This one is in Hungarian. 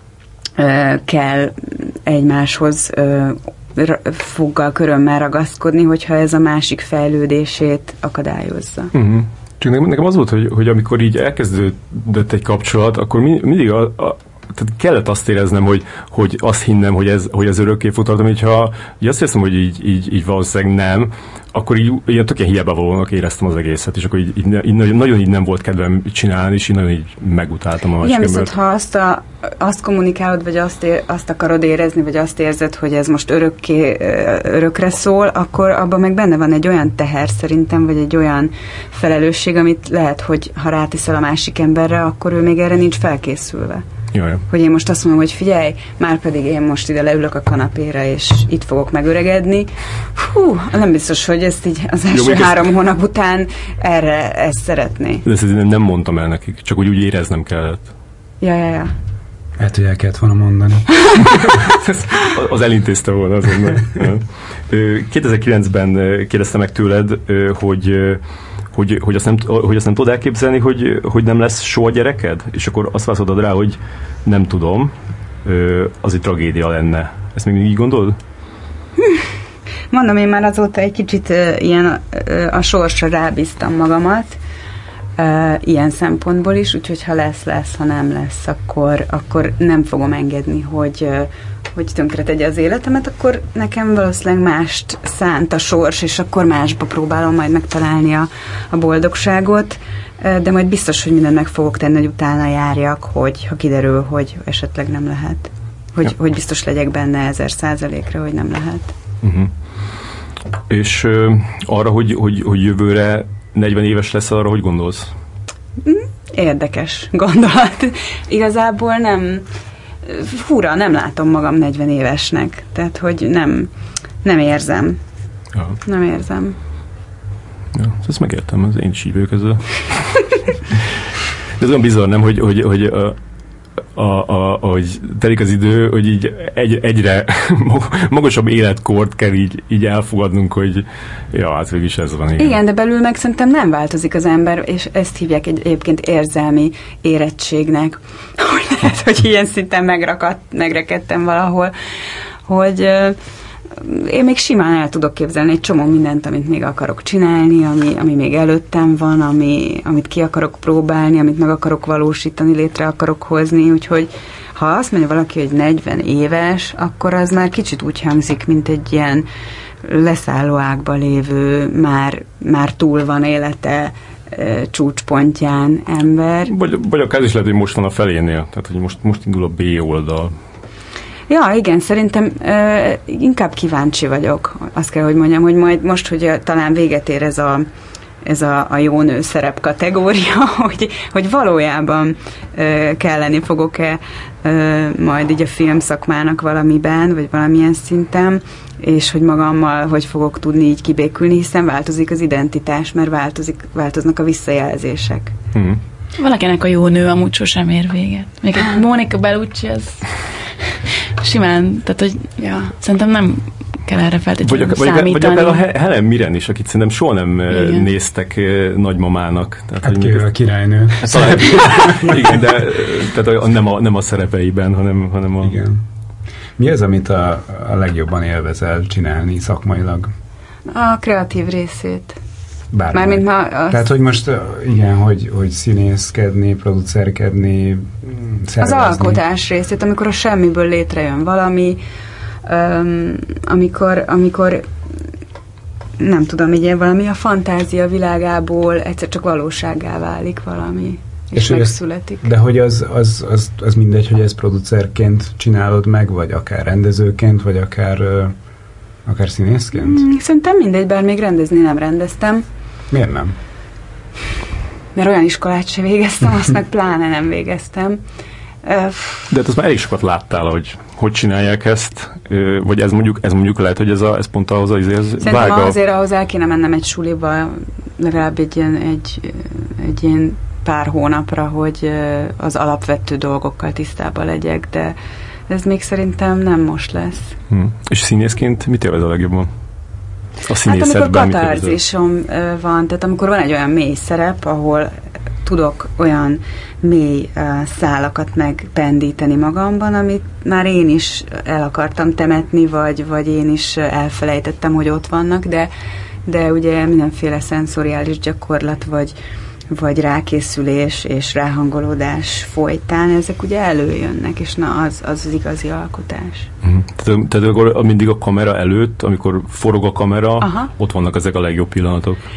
ö, kell egymáshoz ö, foggal körömmel ragaszkodni, hogyha ez a másik fejlődését akadályozza. Uh-huh. Csak nekem az volt, hogy, hogy amikor így elkezdődött egy kapcsolat, akkor mindig a, a tehát kellett azt éreznem, hogy, hogy azt hinnem, hogy ez, hogy ez örökké tartani, hogyha így azt hiszem, hogy így, így, így valószínűleg nem, akkor így, ilyen tök hiába valónak éreztem az egészet, és akkor így, így, így nagyon, nagyon így nem volt kedvem csinálni, és így nagyon így megutáltam a Igen, viszont ha azt, a, azt kommunikálod, vagy azt, ér, azt akarod érezni, vagy azt érzed, hogy ez most örökké, örökre szól, akkor abban meg benne van egy olyan teher szerintem, vagy egy olyan felelősség, amit lehet, hogy ha ráteszel a másik emberre, akkor ő még erre nincs felkészülve. Jaj. Hogy én most azt mondom, hogy figyelj, már pedig én most ide leülök a kanapére, és itt fogok megöregedni. Hú, nem biztos, hogy ezt így az első Jó, három ezt... hónap után erre ezt szeretné. De ezt nem mondtam el nekik, csak úgy, úgy éreznem kellett. Ja, ja, ja. Hát, hogy el kellett volna mondani. az elintézte volna azonnal. 2009-ben kérdezte meg tőled, hogy hogy, hogy, azt nem, hogy azt nem tudod elképzelni, hogy, hogy nem lesz soha gyereked? És akkor azt válaszolod rá, hogy nem tudom, az egy tragédia lenne. Ezt még így gondolod? Mondom, én már azóta egy kicsit ilyen a sorsra rábíztam magamat, ilyen szempontból is, úgyhogy ha lesz, lesz, ha nem lesz, akkor, akkor nem fogom engedni, hogy, hogy tönkre tegye az életemet, akkor nekem valószínűleg mást szánt a sors, és akkor másba próbálom majd megtalálni a, a boldogságot, de majd biztos, hogy mindent meg fogok tenni, hogy utána járjak, hogy ha kiderül, hogy esetleg nem lehet. Hogy, ja. hogy biztos legyek benne ezer százalékra, hogy nem lehet. Uh-huh. És uh, arra, hogy, hogy, hogy jövőre 40 éves lesz, arra hogy gondolsz? Mm, érdekes gondolat. Igazából nem fura, nem látom magam 40 évesnek. Tehát, hogy nem, nem érzem. Ja. Nem érzem. Ja, ezt megértem, az én is így vagyok ezzel. De ez olyan bizarr, nem, hogy, hogy, hogy a, a, a, ahogy telik az idő, hogy így egy, egyre magasabb életkort kell így, így elfogadnunk, hogy ja, hát végül is ez van. Igen. igen, de belül meg szerintem nem változik az ember, és ezt hívják egy, egyébként érzelmi érettségnek. Hogy lehet, hogy ilyen szinten megrakadt, megrekedtem valahol, hogy én még simán el tudok képzelni egy csomó mindent, amit még akarok csinálni, ami, ami még előttem van, ami, amit ki akarok próbálni, amit meg akarok valósítani, létre akarok hozni, úgyhogy ha azt mondja valaki, hogy 40 éves, akkor az már kicsit úgy hangzik, mint egy ilyen leszálló ágba lévő, már, már túl van élete, csúcspontján ember. Vagy, vagy akár is lehet, hogy most van a felénél, tehát hogy most, most indul a B oldal. Ja, igen, szerintem uh, inkább kíváncsi vagyok. Azt kell, hogy mondjam, hogy majd most, hogy talán véget ér ez a ez a, a jó nő szerep kategória, hogy, hogy valójában ö, kelleni fogok-e ö, majd így a filmszakmának valamiben, vagy valamilyen szinten, és hogy magammal hogy fogok tudni így kibékülni, hiszen változik az identitás, mert változik, változnak a visszajelzések. Mm. Valakinek a jó nő amúgy sosem ér véget. Még egy Monika Bellucci, az simán, tehát hogy ja, szerintem nem kell erre feltétlenül vagy, számítani. Vagy, vagy akár a Helen Mirren is, akit szerintem soha nem igen. néztek nagymamának. Tehát, hát hogy a királynő. Hát, talán, igen, de tehát nem, a, nem a szerepeiben, hanem, hanem a... Igen. Mi az, amit a, a legjobban élvezel csinálni szakmailag? A kreatív részét. Bármely. Mármint ma az... Tehát, hogy most igen, hogy, hogy színészkedni, producerkedni, szervezni. Az alkotás részét, amikor a semmiből létrejön valami, um, amikor, amikor nem tudom, így valami a fantázia világából egyszer csak valóságá válik valami, és, és megszületik. Ez, de hogy az, az, az, az mindegy, hogy ezt producerként csinálod meg, vagy akár rendezőként, vagy akár, akár színészként? Mm, szerintem mindegy, bár még rendezni nem rendeztem. Miért nem? Mert olyan iskolát se végeztem, azt meg pláne nem végeztem. De hát azt már elég sokat láttál, hogy hogy csinálják ezt, vagy ez mondjuk, ez mondjuk lehet, hogy ez, a, ez pont ahhoz az ez Szerintem vága. azért ahhoz el kéne mennem egy suliba, legalább egy ilyen, egy, egy ilyen pár hónapra, hogy az alapvető dolgokkal tisztában legyek, de ez még szerintem nem most lesz. Hm. És színészként mit élvez a legjobban? A hát amikor katarzisom van, tehát amikor van egy olyan mély szerep, ahol tudok olyan mély uh, szálakat megpendíteni magamban, amit már én is el akartam temetni, vagy, vagy én is elfelejtettem, hogy ott vannak, de, de ugye mindenféle szenzoriális gyakorlat, vagy, vagy rákészülés és ráhangolódás folytán, ezek ugye előjönnek, és na, az az, az igazi alkotás. Uh-huh. Tehát, tehát akkor mindig a kamera előtt, amikor forog a kamera, Aha. ott vannak ezek a legjobb pillanatok.